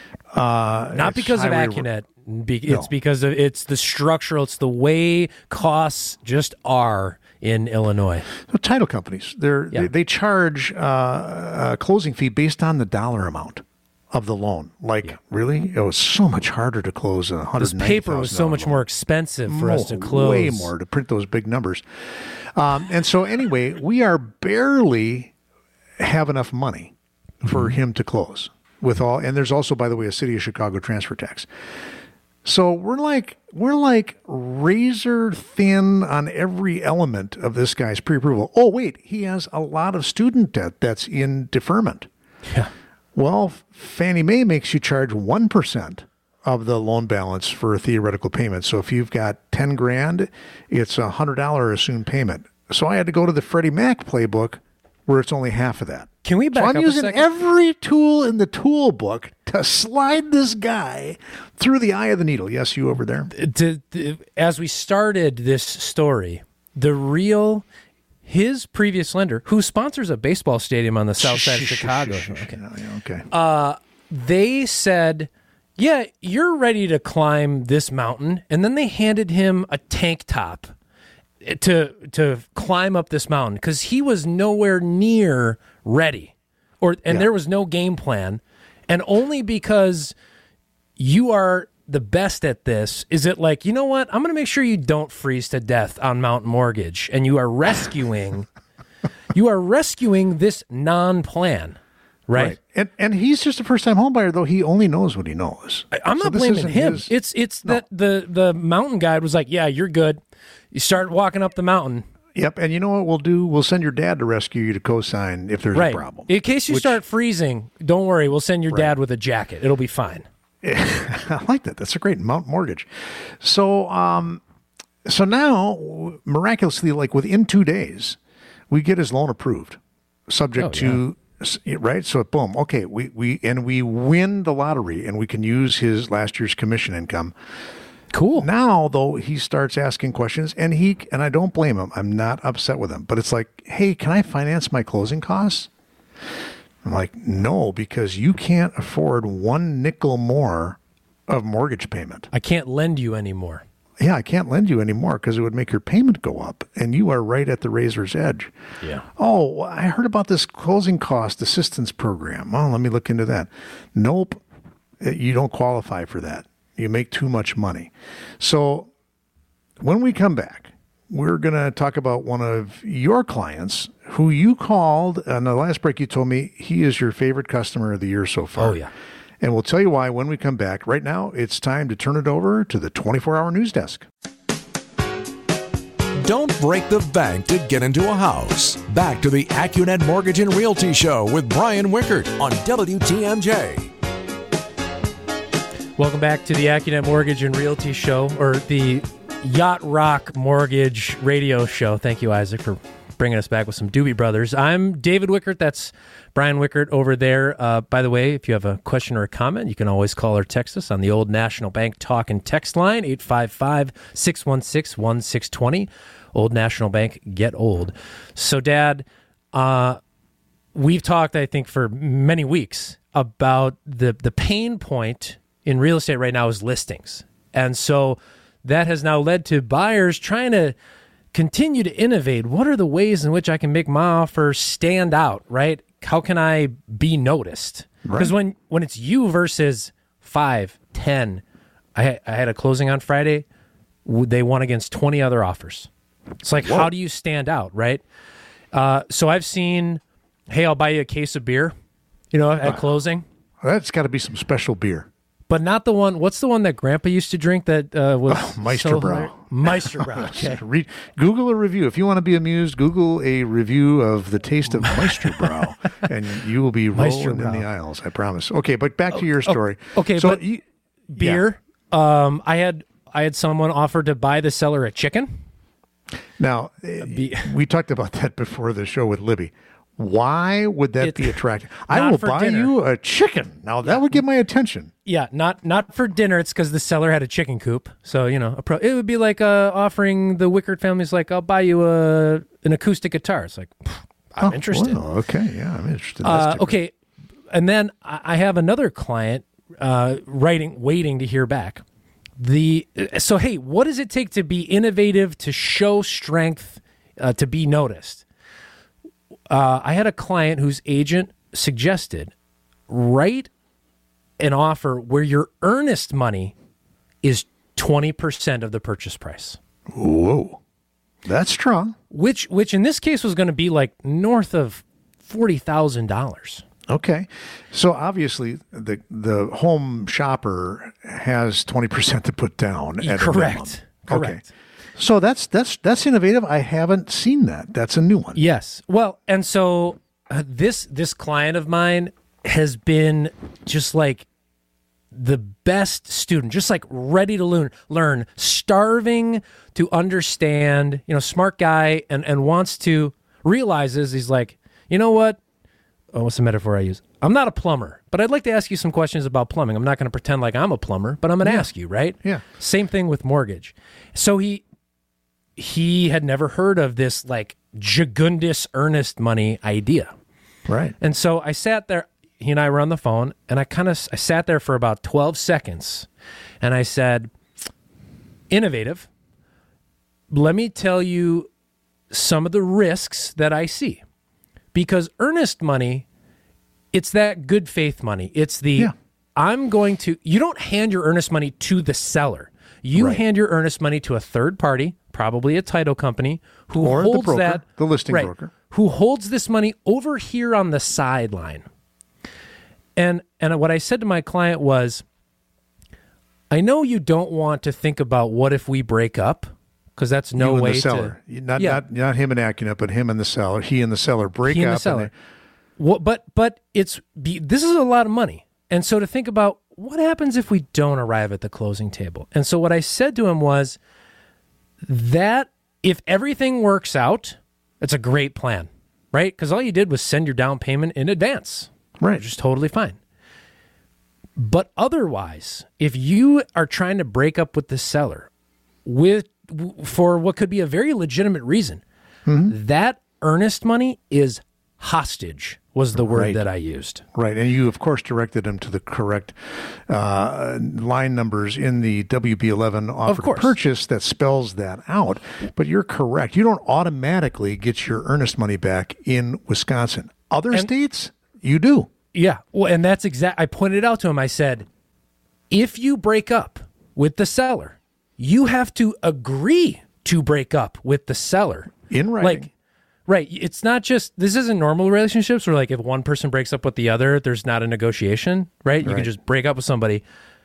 Uh, Not because of AccuNet. Be- No. It's because of it's the structural. It's the way costs just are in Illinois. So title companies, they're, Yeah. they, they charge uh, a closing fee based on the dollar amount of the loan. Like, really? It was so much harder to close a This paper was so much more expensive for us to close. Way more to print those big numbers. Um, and so, anyway, we are barely have enough money for Mm-hmm. him to close with all. And there's also, by the way, a city of Chicago transfer tax. So we're like we're like razor thin on every element of this guy's pre-approval. Oh wait, he has a lot of student debt that's in deferment. Yeah. Well, Fannie Mae makes you charge 1% of the loan balance for a theoretical payment. So if you've got 10 grand, it's a $100 assumed payment. So I had to go to the Freddie Mac playbook where it's only half of that. Can we back so I'm up using every tool in the tool book to slide this guy through the eye of the needle. Yes, you over there. as we started this story, the real his previous lender, who sponsors a baseball stadium on the south side of Chicago, okay, Yeah, yeah, okay. Uh, they said, "Yeah, you're ready to climb this mountain," and then they handed him a tank top to to climb up this mountain because he was nowhere near ready, or and Yeah. there was no game plan, and only because you are the best at this is it like you know what? I'm going to make sure you don't freeze to death on mount mortgage and you are rescuing you are rescuing this non-plan right, And and he's just a first time homebuyer, though he only knows what he knows. I- i'm So not blaming him. his- it's it's that the the mountain guide was like yeah you're good. You start walking up the mountain. Yep, and you know what we'll do? We'll send your dad to rescue you to co-sign if there's right. a problem. in case you start freezing don't worry we'll send your dad with a jacket. It'll be fine I like that. That's a great Mount Mortgage. So, um, so now miraculously, like within two days, we get his loan approved, subject Oh, to s- right. So, boom. Okay, we we and we win the lottery, and we can use his last year's commission income. cool Now, though, he starts asking questions, and he and I don't blame him. I'm not upset with him, but it's like, hey, can I finance my closing costs? I'm like, no, because you can't afford one nickel more of mortgage payment. i can't lend you anymore Yeah, I can't lend you anymore because it would make your payment go up, and you are right at the razor's edge. yeah Oh, I heard about this closing cost assistance program. Oh, let me look into that. Nope, Uh, you don't qualify for that. You make too much money. So when we come back, we're going to talk about one of your clients who you called on the last break. You told me he is your favorite customer of the year so far. Oh, yeah. And we'll tell you why when we come back. Right now, it's time to turn it over to the 24 hour news desk. Don't break the bank to get into a house. Back to the AccuNet Mortgage and Realty Show with Brian Wickert on WTMJ. Welcome back to the AccuNet Mortgage and Realty Show, or the Yacht Rock Mortgage Radio Show. Thank you, Isaac, for bringing us back with some Doobie Brothers. I'm David Wickert. That's Brian Wickert over there. Uh, by the way, if you have a question or a comment, you can always call or text us on the Old National Bank Talk and Text line, 855 616 1620. Old National Bank, get old. So, Dad, uh, we've talked, I think, for many weeks about the the pain point in real estate right now is listings, and so that has now led to buyers trying to continue to innovate. What are the ways in which I can make my offer stand out? Right? How can I be noticed? Because when when it's you versus five, ten, I had, I had a closing on Friday. They won against twenty other offers. It's like, how do you stand out, right? Uh, so I've seen, hey, I'll buy you a case of beer, you know, at closing, That's got to be some special beer. But not the one. What's the one that Grandpa used to drink that uh, was Meister Brau. Meisterbrow. Okay. Read, Google a review. If you want to be amused, Google a review of the taste of Meister Brau, and you will be rolling in the aisles. I promise. Okay, but back to your story. okay, so but- you, Beer. Um, I had I had someone offer to buy the seller a chicken. Now, eh, we talked about that before the show with Libby. Why would that be attractive? I will buy dinner. you a chicken. Now that would get my attention. Yeah, not not for dinner. It's because the seller had a chicken coop. So you know, a pro- it would be like uh, offering the Wickert family's like, "I'll buy you a an acoustic guitar." It's like, I'm Oh, interested. wow, okay, yeah, I'm interested. Uh, okay, and then I I have another client uh, writing, waiting to hear back. The so hey, what does it take to be innovative, to show strength, uh, to be noticed? Uh, I had a client whose agent suggested write an offer where your earnest money is twenty percent of the purchase price Whoa, that's strong. which which in this case was going to be like north of forty thousand dollars. Okay, so obviously the the home shopper has twenty percent to put down. At a. Correct. Okay, Correct. So that's that's that's innovative. I haven't seen that. That's a new one. Yes. Well, and so uh, this this client of mine has been just like the best student, just like ready to learn, learn, starving to understand, you know, smart guy and and wants to realizes he's like, you know what? Oh, what's the metaphor I use? I'm not a plumber, but I'd like to ask you some questions about plumbing. I'm not going to pretend like I'm a plumber, but I'm going to ask you, right? Yeah. Same thing with mortgage. So he he had never heard of this like jagundus earnest money idea. Right. And so I sat there, he and I were on the phone, and I kind of I sat there for about 12 seconds and I said, innovative. Let me tell you some of the risks that I see. Because earnest money, it's that good faith money. It's the Yeah. I'm going to you don't hand your earnest money to the seller. You Right. hand your earnest money to a third party, probably a title company, who Or the holds broker, that the listing right, broker. who holds this money over here on the sideline. And and what I said to my client was, I know you don't want to think about what if we break up, because that's no way the seller, to not Yeah. not not him and Accunet, but him and the seller. He and the seller break he and up. the seller. they- What, but but it's this is a lot of money, and so to think about what happens if we don't arrive at the closing table. And so what I said to him was that if everything works out, it's a great plan, right? Because all you did was send your down payment in advance, right. which is totally fine. But otherwise, if you are trying to break up with the seller with for what could be a very legitimate reason, mm-hmm. that earnest money is hostage was the word Right. that I used. Right, and you of course directed him to the correct uh, line numbers in the WB11 offer course. purchase that spells that out. But you're correct; you don't automatically get your earnest money back in Wisconsin. Other states, you do. Yeah. Well, and that's exact. I pointed out to him. I said, if you break up with the seller, you have to agree to break up with the seller. In writing. Like, right. It's not just this isn't normal relationships where like if one person breaks up with the other, there's not a negotiation, right? You Right. can just break up with somebody.